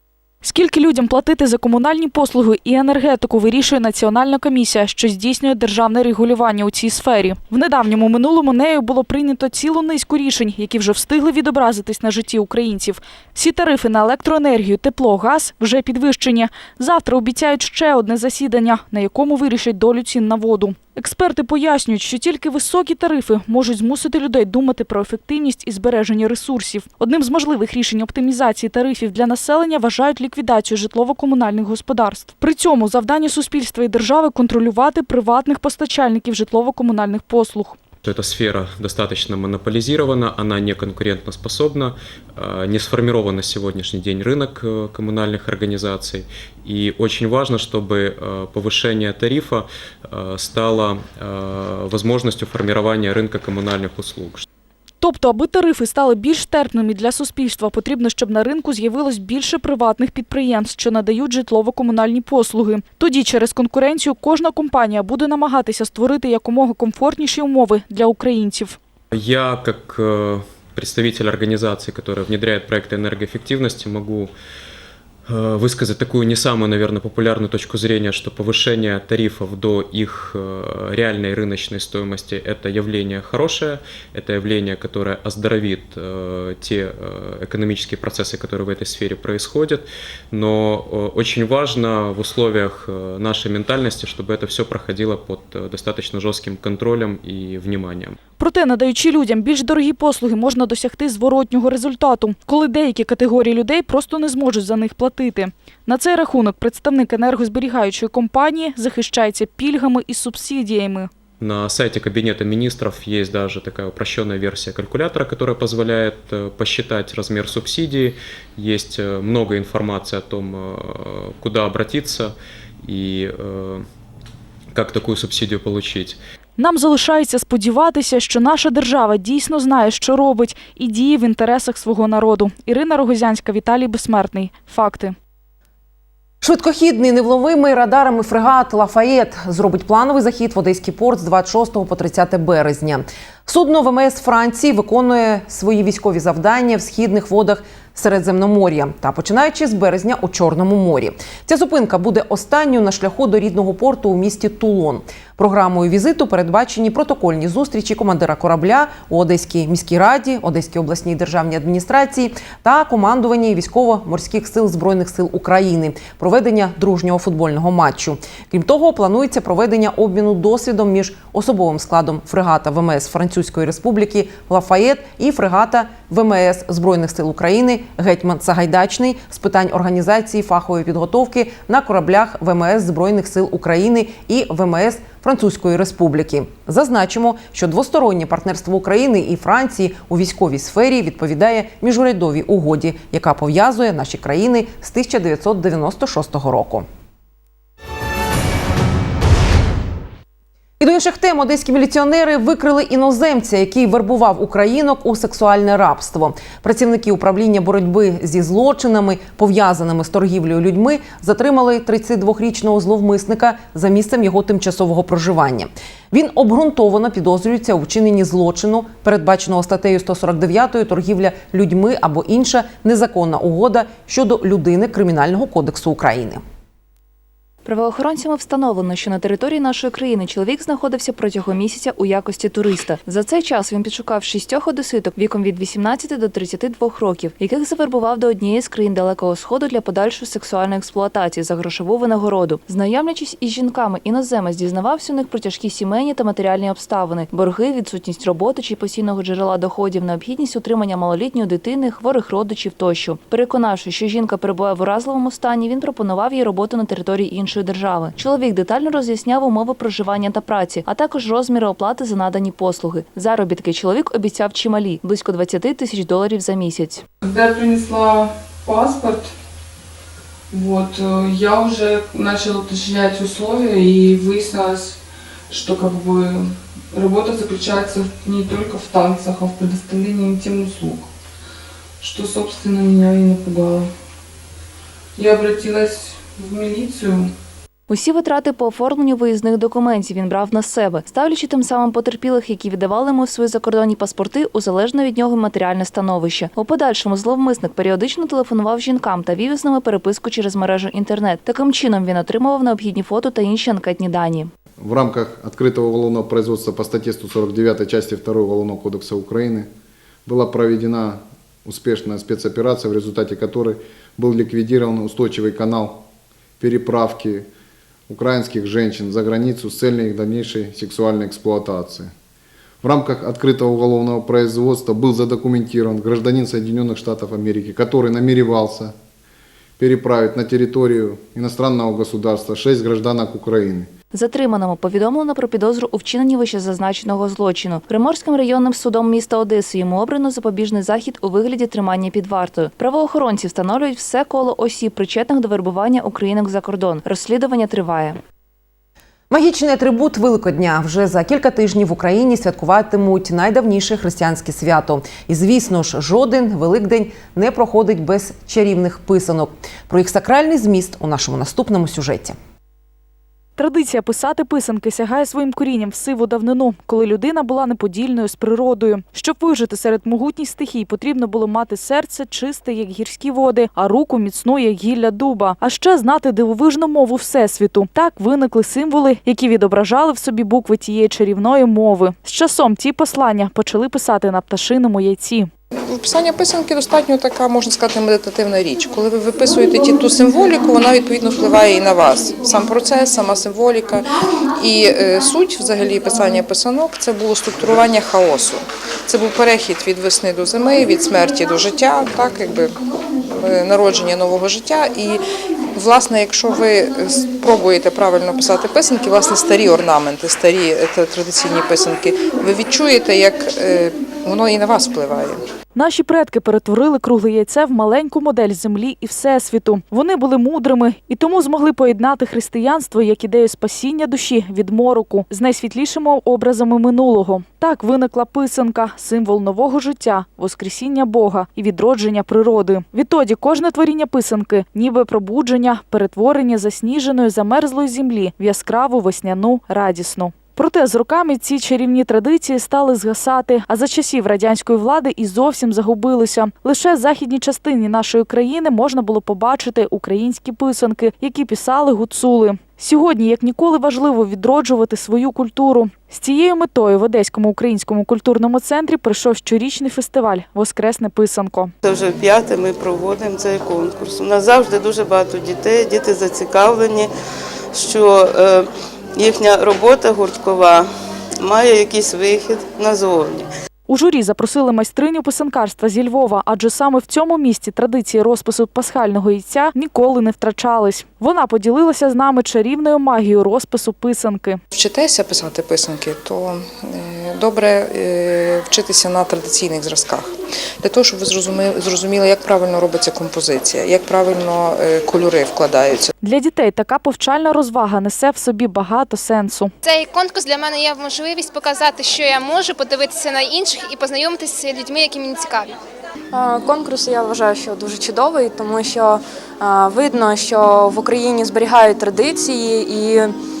Скільки людям платити за комунальні послуги і енергетику вирішує Національна комісія, що здійснює державне регулювання у цій сфері. В недавньому минулому нею було прийнято цілу низку рішень, які вже встигли відобразитись на житті українців. Всі тарифи на електроенергію, тепло, газ вже підвищені. Завтра обіцяють ще одне засідання, на якому вирішать долю цін на воду. Експерти пояснюють, що тільки високі тарифи можуть змусити людей думати про ефективність і збереження ресурсів. Одним з можливих рішень оптимізації тарифів для населення вважають ліквідацію житлово-комунальних господарств. При цьому завдання суспільства і держави контролювати приватних постачальників житлово-комунальних послуг. Эта сфера достаточно монополизирована, она не конкурентоспособна, не сформирован на сегодняшний день рынок э, коммунальных организаций. И очень важно, чтобы э, повышение тарифа э, стало возможностью формирования рынка коммунальных услуг. Тобто, аби тарифи стали більш терпними для суспільства, потрібно, щоб на ринку з'явилось більше приватних підприємств, що надають житлово-комунальні послуги. Тоді через конкуренцію кожна компанія буде намагатися створити якомога комфортніші умови для українців. Я як е, представитель організації, яка внедряє проекти енергоефективності, можу Э, высказать такую не самую, наверное, популярную точку зрения, что повышение тарифов до их э, реальной рыночной стоимости – это явление хорошее, это явление, которое оздоровит э, те экономические процессы, которые в этой сфере происходят. Но очень важно в условиях нашей ментальности, чтобы это все проходило под достаточно жестким контролем и вниманием. Проте, надаючи людям більш дорогі послуги, можна досягти зворотнього результату, коли деякі категорії людей просто не зможуть за них платити сплатити. На цей рахунок представник енергозберігаючої компанії захищається пільгами і субсидіями. На сайте Кабинета министров есть даже такая упрощенная версия калькулятора, которая позволяет посчитать размер субсидии. Есть много информации о том, е, куда обратиться и как е, такую субсидию получить. Нам залишається сподіватися, що наша держава дійсно знає, що робить, і діє в інтересах свого народу. Ірина Рогозянська, Віталій Безсмертний. Факти. Швидкохідний невловимий радарами фрегат Лафаєт зробить плановий захід в Одеський порт з 26 по 30 березня. Судно ВМС Франції виконує свої військові завдання в східних водах Середземномор'я та починаючи з березня у Чорному морі. Ця зупинка буде останньою на шляху до рідного порту у місті Тулон. Програмою візиту передбачені протокольні зустрічі командира корабля у Одеській міській раді, Одеській обласній державній адміністрації та командуванні військово-морських сил збройних сил України, проведення дружнього футбольного матчу. Крім того, планується проведення обміну досвідом між особовим складом фрегата ВМС Французької Республіки Лафаєт і фрегата ВМС збройних сил України Гетьман Сагайдачний з питань організації фахової підготовки на кораблях ВМС збройних сил України і ВМС Французької Республіки. Зазначимо, що двостороннє партнерство України і Франції у військовій сфері відповідає міжурядовій угоді, яка пов'язує наші країни з 1996 року. І до інших тем одеські міліціонери викрили іноземця, який вербував українок у сексуальне рабство. Працівники управління боротьби зі злочинами, пов'язаними з торгівлею людьми, затримали 32-річного зловмисника за місцем його тимчасового проживання. Він обґрунтовано підозрюється у вчиненні злочину, передбаченого статтею 149 торгівля людьми або інша незаконна угода щодо людини Кримінального кодексу України. Правоохоронцями встановлено, що на території нашої країни чоловік знаходився протягом місяця у якості туриста. За цей час він підшукав шістьох одеситок віком від 18 до 32 років, яких завербував до однієї з країн Далекого Сходу для подальшої сексуальної експлуатації за грошову винагороду. Знайомлячись із жінками, іноземець дізнавався у них про тяжкі сімейні та матеріальні обставини, борги, відсутність роботи чи постійного джерела доходів, необхідність утримання малолітньої дитини, хворих родичів тощо. Переконавши, що жінка перебуває в уразливому стані, він пропонував їй роботу на території іншої нашої держави. Чоловік детально роз'ясняв умови проживання та праці, а також розміри оплати за надані послуги. Заробітки чоловік обіцяв чималі близько 20 тисяч доларів за місяць. Я принесла паспорт. Вот, е, я уже начала уточнять условия и выяснилось, что как бы работа заключается не только в танцах, а в предоставлении интим услуг, что, собственно, меня и напугало. Я обратилась в милицию, Усі витрати по оформленню виїзних документів він брав на себе, ставлячи тим самим потерпілих, які віддавали йому свої закордонні паспорти у залежно від нього матеріальне становище. У подальшому зловмисник періодично телефонував жінкам та вів з ними переписку через мережу інтернет. Таким чином він отримував необхідні фото та інші анкетні дані. В рамках відкритого головного производства по статті 149 части 2 Уголовного кодексу України була проведена успішна спецоперація, в результаті якої був ліквідований устойчивий канал переправки украинских женщин за границу с целью их дальнейшей сексуальной эксплуатации. В рамках открытого уголовного производства был задокументирован гражданин Соединенных Штатов Америки, который намеревался переправить на территорию иностранного государства шесть гражданок Украины. Затриманому повідомлено про підозру у вчиненні вищезазначеного злочину. Приморським районним судом міста Одеси йому обрано запобіжний захід у вигляді тримання під вартою. Правоохоронці встановлюють все коло осіб, причетних до вербування українок за кордон. Розслідування триває. Магічний атрибут Великодня вже за кілька тижнів в Україні святкуватимуть найдавніше християнське свято. І звісно ж, жоден Великдень не проходить без чарівних писанок. Про їх сакральний зміст у нашому наступному сюжеті. Традиція писати писанки сягає своїм корінням в сиву давнину, коли людина була неподільною з природою. Щоб вижити серед могутніх стихій, потрібно було мати серце чисте, як гірські води, а руку міцну, як гілля дуба. А ще знати дивовижну мову всесвіту. Так виникли символи, які відображали в собі букви тієї чарівної мови. З часом ті послання почали писати на пташиному яйці. Писання писанки достатньо така, можна сказати, медитативна річ. Коли ви виписуєте ті, ту символіку, вона відповідно впливає і на вас. Сам процес, сама символіка. І е, суть взагалі писання писанок це було структурування хаосу. Це був перехід від весни до зими, від смерті до життя, так якби е, народження нового життя. І власне, якщо ви спробуєте правильно писати писанки, власне, старі орнаменти, старі е, традиційні писанки, ви відчуєте, як воно і на вас впливає. Наші предки перетворили кругле яйце в маленьку модель землі і всесвіту. Вони були мудрими і тому змогли поєднати християнство як ідею спасіння душі від мороку з найсвітлішими образами минулого. Так виникла писанка, символ нового життя, воскресіння Бога і відродження природи. Відтоді кожне творіння писанки, ніби пробудження, перетворення засніженої замерзлої землі в яскраву весняну радісну. Проте з роками ці чарівні традиції стали згасати, а за часів радянської влади і зовсім загубилися. Лише в західній частині нашої країни можна було побачити українські писанки, які писали гуцули. Сьогодні, як ніколи, важливо відроджувати свою культуру. З цією метою в Одеському українському культурному центрі прийшов щорічний фестиваль Воскресне писанко. Це вже п'яте ми проводимо цей конкурс. У нас завжди дуже багато дітей, діти зацікавлені, що е, їхня робота гурткова має якийсь вихід назовні. У журі запросили майстриню писанкарства зі Львова, адже саме в цьому місці традиції розпису пасхального яйця ніколи не втрачались. Вона поділилася з нами чарівною магією розпису писанки. Вчитеся писати писанки, то е, добре е, вчитися на традиційних зразках. Для того, щоб ви зрозуміли, зрозуміли, як правильно робиться композиція, як правильно е, кольори вкладаються. Для дітей така повчальна розвага несе в собі багато сенсу. Цей конкурс для мене є можливість показати, що я можу, подивитися на інших і познайомитися з людьми, які мені цікаві. Е, Конкурс я вважаю, що дуже чудовий, тому що е, видно, що в Україні зберігають традиції, і,